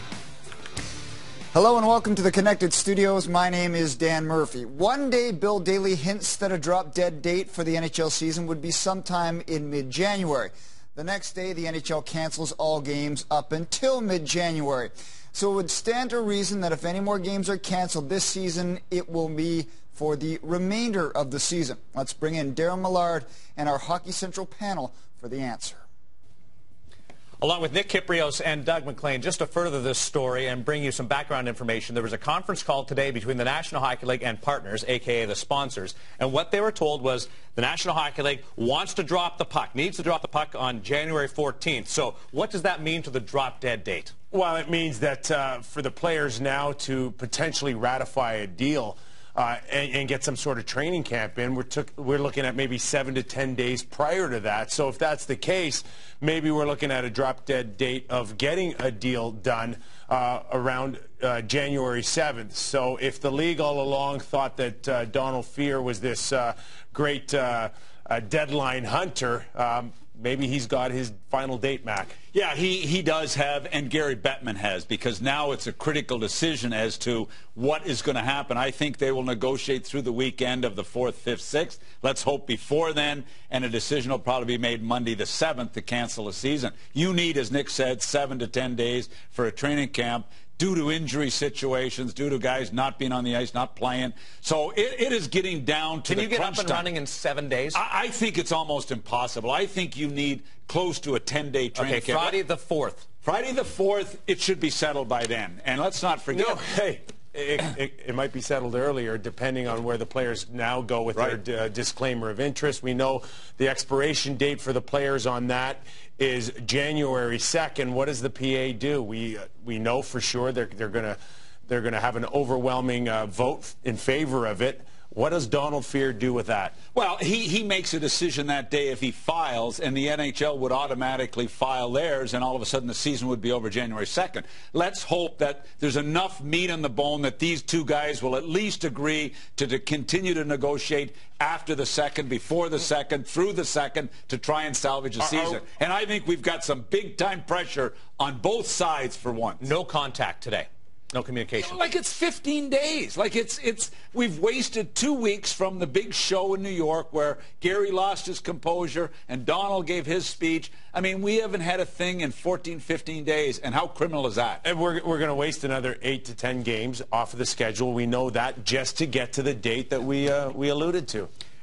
Hello and welcome to the Connected Studios. My name is Dan Murphy. One day, Bill Daly hints that a drop-dead date for the NHL season would be sometime in mid-January. The next day, the NHL cancels all games up until mid-January. So it would stand to reason that if any more games are canceled this season, it will be for the remainder of the season. Let's bring in Darren Millard and our Hockey Central panel for the answer. Along with Nick Kypreos and Doug MacLean, just to further this story and bring you some background information, there was a conference call today between the National Hockey League and partners, a.k.a. the sponsors. And what they were told was the National Hockey League wants to drop the puck, needs to drop the puck on January 14th. So what does that mean to the drop-dead date? Well, it means that uh, for the players now to potentially ratify a deal, uh, and, and, get some sort of training camp in. We're, took, we're looking at maybe seven to ten days prior to that. So if that's the case, maybe we're looking at a drop-dead date of getting a deal done uh, around uh, January 7th. So if the league all along thought that uh, Donald Fehr was this uh, great uh, deadline hunter, um, maybe he's got his final date, Mac. Yeah, he, he does have, and Gary Bettman has, because now it's a critical decision as to what is going to happen. I think they will negotiate through the weekend of the 4th, 5th, 6th. Let's hope before then, and a decision will probably be made Monday the 7th to cancel a season. You need, as Nick said, 7 to 10 days for a training camp due to injury situations, due to guys not being on the ice, not playing. So it, it is getting down to Can you get up and time. running in seven days? I, I, think it's almost impossible. I think you need close to a 10-day training okay, camp. Friday the 4th. Friday the 4th, it should be settled by then. And let's not forget. No, hey, it, it, it, might be settled earlier, depending on where the players now go with right. their uh, disclaimer of interest. We know the expiration date for the players on that is January 2nd. What does the PA do? We uh, we know for sure they're they're going to they're going to have an overwhelming uh, vote in favor of it. What does Donald Fehr do with that? Well, he, he makes a decision that day if he files, and the NHL would automatically file theirs, and all of a sudden the season would be over January 2nd. Let's hope that there's enough meat on the bone that these two guys will at least agree to, to continue to negotiate after the second, before the second, through the second, to try and salvage a season. And I think we've got some big-time pressure on both sides for once. No contact today. No communication. Like it's 15 days. Like it's it's we've wasted two weeks from the big show in New York where Gary lost his composure and Donald gave his speech. I mean, we haven't had a thing in 14, 15 days, and how criminal is that? And we're we're going to waste another eight to 10 games off of the schedule. We know that just to get to the date that we uh, we alluded to.